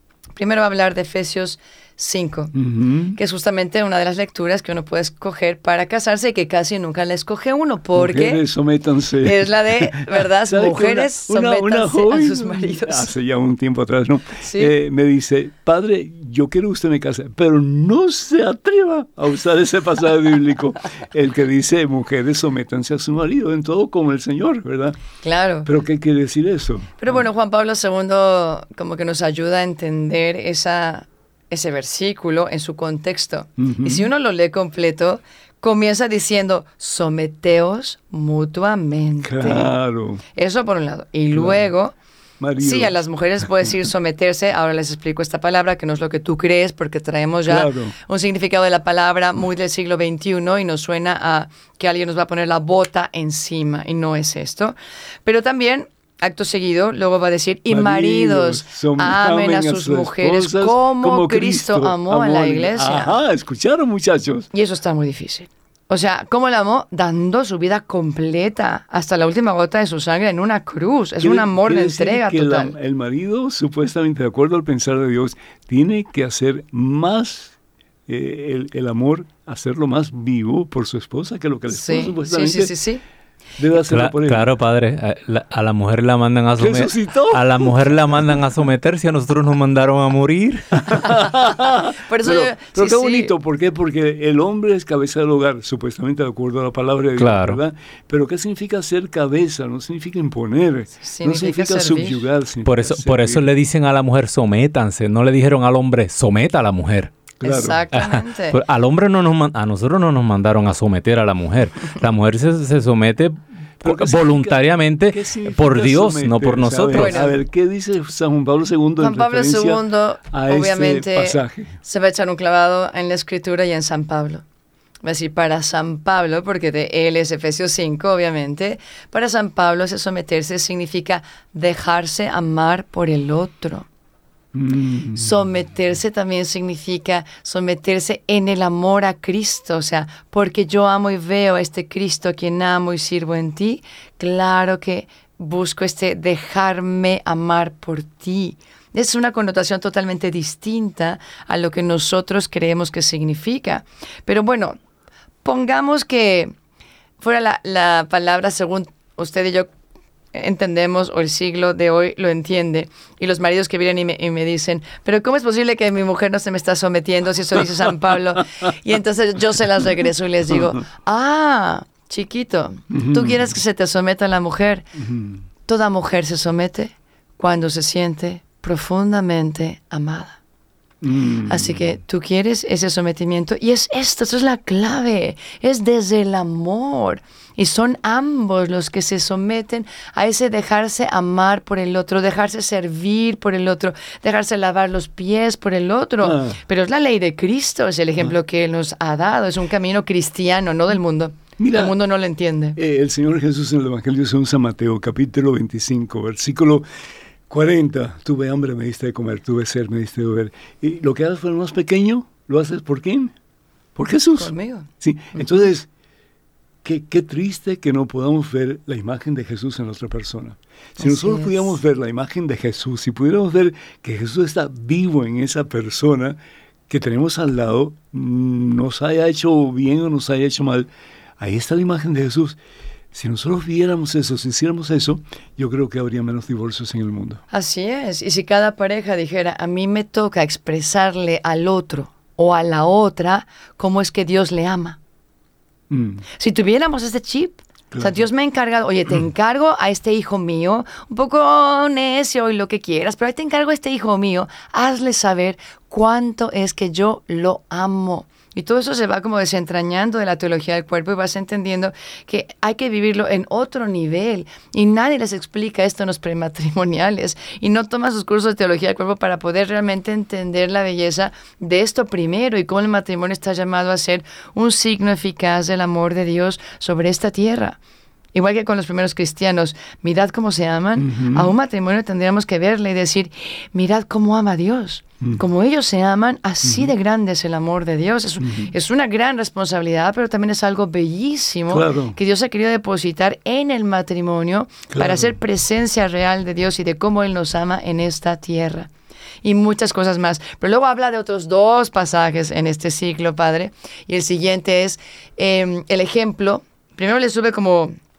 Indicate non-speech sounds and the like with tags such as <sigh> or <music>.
Primero va a hablar de Efesios 5, que es justamente una de las lecturas que uno puede escoger para casarse y que casi nunca la escoge uno, porque mujeres, sométanse. es la de, ¿verdad? <laughs> Mujeres, sométanse a sus maridos. Hace ya un tiempo atrás, ¿no? Eh, me dice, padre, yo quiero que usted me case, pero no se atreva a usar ese pasaje bíblico, el que dice, mujeres, sométanse a su marido, en todo como el Señor, ¿verdad? Claro. Pero ¿qué quiere decir eso? Pero bueno, Juan Pablo II como que nos ayuda a entender esa ese versículo en su contexto. Y si uno lo lee completo, comienza diciendo, someteos mutuamente. Claro. Eso por un lado. Y luego... Sí, a las mujeres puede decir <laughs> someterse. Ahora les explico esta palabra, que no es lo que tú crees, porque traemos ya un significado de la palabra muy del siglo XXI y nos suena a que alguien nos va a poner la bota encima, y no es esto. Pero también acto seguido, luego va a decir, y maridos, amen a sus, mujeres como, Cristo, amó, a la iglesia. Ajá, escucharon muchachos. Y eso está muy difícil. O sea, ¿cómo la amó? Dando su vida completa hasta la última gota de su sangre en una cruz. Es un amor de entrega total. el marido, supuestamente, de acuerdo al pensar de Dios, tiene que hacer más eh, el, amor, hacerlo más vivo por su esposa que lo que el esposo supuestamente. Sí, sí, sí, sí. Debe hacerlo por él. Claro, padre. A la, mujer la mandan a someter. A la mujer la mandan a someterse, a nosotros nos mandaron a morir. <laughs> por eso pero, qué bonito, ¿por qué? Porque el hombre es cabeza del hogar, supuestamente de acuerdo a la palabra de Dios, ¿verdad? Pero ¿qué significa ser cabeza? No significa imponer, no significa subyugar. por eso, por eso le dicen a la mujer sométanse, no le dijeron al hombre someta a la mujer. Exactamente. al hombre no nos a nosotros no nos mandaron a someter a la mujer. La mujer se, somete voluntariamente por Dios, no por nosotros. A ver, ¿qué dice San Juan Pablo II? Juan Pablo II, obviamente, se va a echar un clavado en la escritura y en San Pablo. Va a decir, para San Pablo, porque de él es Efesios 5, obviamente, para San Pablo ese someterse significa dejarse amar por el otro. Mm. Someterse también significa someterse en el amor a Cristo, o sea, porque yo amo y veo a este Cristo quien amo y sirvo en ti, claro que busco este dejarme amar por ti. Es una connotación totalmente distinta a lo que nosotros creemos que significa. Pero bueno, pongamos que fuera la, la palabra según usted y yo entendemos o el siglo de hoy lo entiende. Y los maridos que vienen y me, dicen, pero ¿cómo es posible que mi mujer no se me está sometiendo si eso dice San Pablo? Y entonces yo se las regreso y les digo, ah, chiquito, tú quieres que se te someta la mujer. Toda mujer se somete cuando se siente profundamente amada. Mm. Así que tú quieres ese sometimiento y es esto, eso es la clave, es desde el amor. Y son ambos los que se someten a ese dejarse amar por el otro, dejarse servir por el otro, dejarse lavar los pies por el otro. Ah. Pero es la ley de Cristo, es el ejemplo ah. que Él nos ha dado, es un camino cristiano, no del mundo. el mundo no lo entiende. Eh, el Señor Jesús en el Evangelio de San Mateo, capítulo 25, versículo 40. Tuve hambre, me diste de comer, tuve sed, me diste de beber. Y lo que haces por el más pequeño, ¿lo haces por quién? Por Jesús. Conmigo. Sí, entonces Qué, triste que no podamos ver la imagen de Jesús en nuestra persona. Si nosotros pudiéramos ver la imagen de Jesús, si pudiéramos ver que Jesús está vivo en esa persona que tenemos al lado, mm, nos haya hecho bien o nos haya hecho mal, ahí está la imagen de Jesús. Si nosotros viéramos eso, si hiciéramos eso, yo creo que habría menos divorcios en el mundo. Así es. Y si cada pareja dijera, a mí me toca expresarle al otro o a la otra cómo es que Dios le ama Mm. Si tuviéramos este chip, o sea, Dios me ha encargado, oye, te encargo a este hijo mío, un poco necio y lo que quieras, pero ahí te encargo a este hijo mío, hazle saber cuánto es que yo lo amo. Y todo eso se va como desentrañando de la teología del cuerpo y vas entendiendo que hay que vivirlo en otro nivel. Y nadie les explica esto en los prematrimoniales. Y no toma sus cursos de teología del cuerpo para poder realmente entender la belleza de esto primero y cómo el matrimonio está llamado a ser un signo eficaz del amor de Dios sobre esta tierra. Igual que con los primeros cristianos, mirad cómo se aman, a un matrimonio tendríamos que verle y decir, mirad cómo ama Dios. Mm. Como ellos se aman, así de grande es el amor de Dios. Es, una gran responsabilidad, pero también es algo bellísimo que Dios ha querido depositar en el matrimonio para hacer presencia real de Dios y de cómo Él nos ama en esta tierra y muchas cosas más. Pero luego habla de otros dos pasajes en este ciclo, Padre. Y el siguiente es em, el ejemplo. Primero le sube como